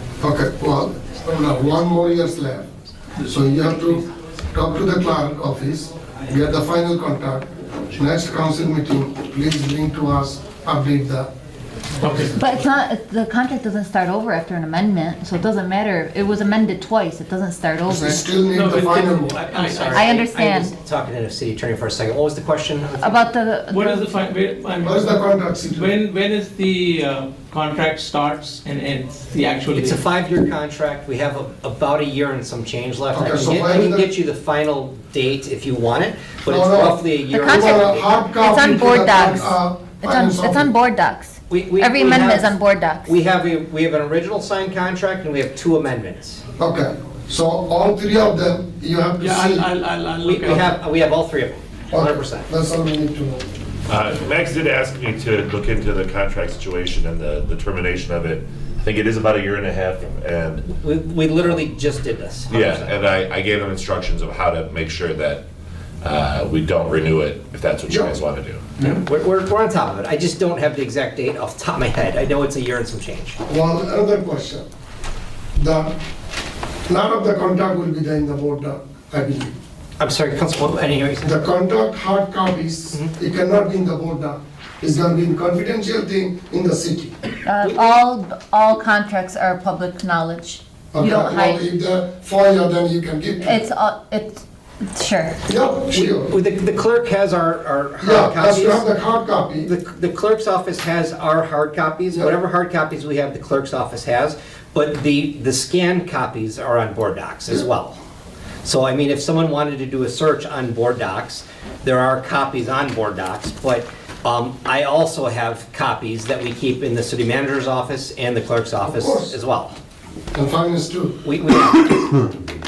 Okay, well, now one more year's left. So you have to talk to the clerk office, get the final contract. Next council meeting, please bring to us, update the, Okay. But it's not, the contract doesn't start over after an amendment, so it doesn't matter. It was amended twice, it doesn't start over. we still need No, the but- final one. I- I- I understand. I'm just talking to the city attorney for a second. What was the question? About the, What is the fi- where, I mean, What is the contract situation? When when is the uh, contract starts and ends? The actual It's a date? five-year contract. We have a- about a year and some change left. I Okay, can so get- why I can the- get you the final date if you want it, but No, it's no. roughly a year. You and contract- want a some date. hard copy It's on to the board con- docs. uh, it's on, finance it's on office. board docs. We- we- Every we amendment have- is on board docs. We have, a we have an original signed contract and we have two amendments. Okay, so all three of them, you have to see. Yeah, I'll, I'll, I'll, I'll We look we at it. have, we have all three of them, Okay, 100%. That's all we need to know. Uh, Max did ask me to look into the contract situation and the, the termination of it. I think it is about a year and a half, and We we literally just did this. yeah, 100%. and I, I gave him instructions of how to make sure that uh, we don't renew it if that's what you guys want to do. We're, we're, we're on top of it. I just don't have the exact date off the top of my head. I know it's a year and some change. One, another question. The, lot of the contract will be there in the board doc, I believe. I'm sorry, Councilwoman, I didn't hear you say. The contract hard copies, it cannot be in the board doc. It's gonna be in confidential thing in the city. Uh, all, all contracts are public knowledge. You Okay, don't well, hide, if the FOIA, then you can give. to- it's, all- it's, sure. Yeah, sure. Well, The the clerk has our, our Yeah, hard as you have copies. the hard copy, The the clerk's office has our hard copies, Yeah. whatever hard copies we have, the clerk's office has, but the, the scanned copies are on Board Docs as well. So I mean, if someone wanted to do a search on Board Docs, there are copies on Board Docs, but um, I also have copies that we keep in the city manager's office and the clerk's office course. as well. and finance too. We, we,